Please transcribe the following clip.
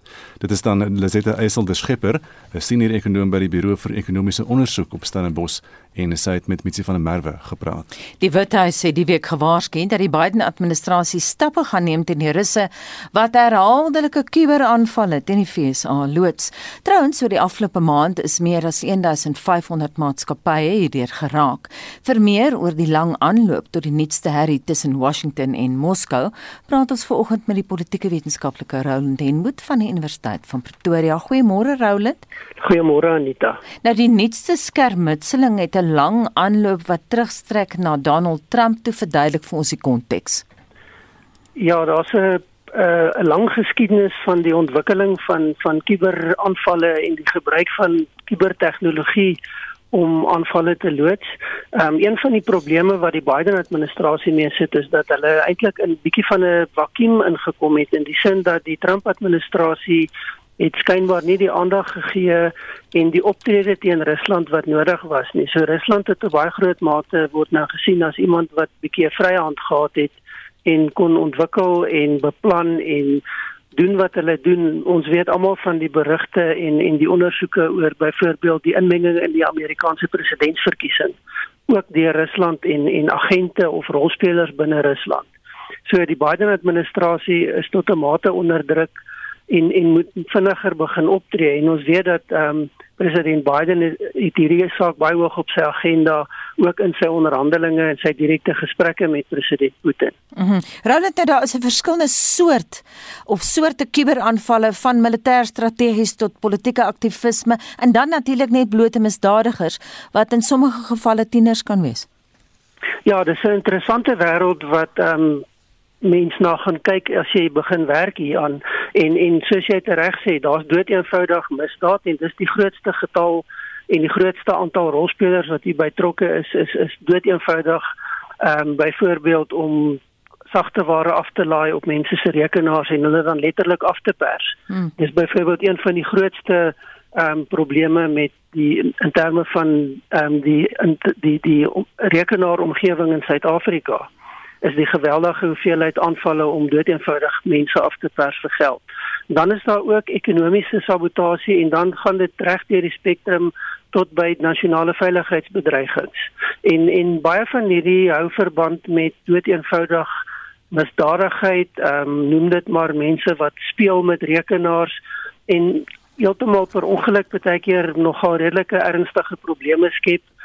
Dit is dan Lisette Eysel de Schipper, 'n senior ekonoom by die Buro vir Ekonomiese Ondersoek op Stellenbosch en sy het met Mitsi van der Merwe gepraat. Die Withuis sê die week gewaarsku dat die Biden-administrasie stappe gaan neem teen die Russe wat herhaaldelike kuberaanvalle teen die FSA loods. Trouwens, oor die afgelope maand is meer as 1500 maatskappye hierdeur geraak. Vir meer oor die lang aanloop tot die nuutste herrie tussen Washington en Moskou, praat ons vanoggend met die politieke wetenskaplike Roland Henwood van die Universiteit van Pretoria. Goeiemôre Roland. Goeiemôre Anita. Nou die nuutste skermutseling het 'n lang aanloop wat terugstrek na Donald Trump toe verduidelik vir ons die konteks. Ja, daar's 'n 'n lang geskiedenis van die ontwikkeling van van kuberaanvalle en die gebruik van kubertegnologie om aanvalle te loods. Ehm um, een van die probleme wat die Biden administrasie mee sit is dat hulle eintlik in 'n bietjie van 'n vakuum ingekom het in die sin dat die Trump administrasie het skynbaar nie die aandag gegee en die optrede teen Rusland wat nodig was nie. So Rusland het op baie groot mate word nou gesien as iemand wat bietjie 'n vrye hand gehad het en kon ontwikkel en beplan en doen wat hulle doen. Ons weet almal van die berigte en en die ondersoeke oor byvoorbeeld die inmenging in die Amerikaanse presidentsverkiesing ook deur Rusland en en agente of rolspelers binne Rusland. So die Biden administrasie is tot 'n mate onder druk en en moet vinniger begin optree en ons weet dat ehm um, president Biden het hierdie saak baie hoog op sy agenda ook in sy onderhandelinge en sy direkte gesprekke met president Putin. Mhm. Mm Roland, nou, daar is 'n verskillende soort of soorte kuberaanvalle van militêr strategies tot politieke aktivisme en dan natuurlik net blote misdadigers wat in sommige gevalle tieners kan wees. Ja, dis 'n interessante wêreld wat ehm um, mens na gaan kyk as jy begin werk hier aan en en soos jy reg sê daar's dood eenvoudig misdaad en dis die grootste getal en die grootste aantal rolspelers wat hier betrokke is is is dood eenvoudig ehm um, byvoorbeeld om sagte ware af te laai op mense se rekenaars en hulle dan letterlik af te pers. Hmm. Dis byvoorbeeld een van die grootste ehm um, probleme met die in, terme van ehm um, die in, die die rekenaaromgewing in Suid-Afrika is die geweldige hoeveelheid aanvalle om doeteenvoudig mense af te pers vir geld. Dan is daar ook ekonomiese sabotasie en dan gaan dit reg deur die spektrum tot by nasionale veiligheidsbedreigings. En en baie van hierdie hou verband met doeteenvoudig misdadigheid, ehm um, noem dit maar mense wat speel met rekenaars en heeltemal per ongeluk baie keer nogal redelike ernstige probleme skep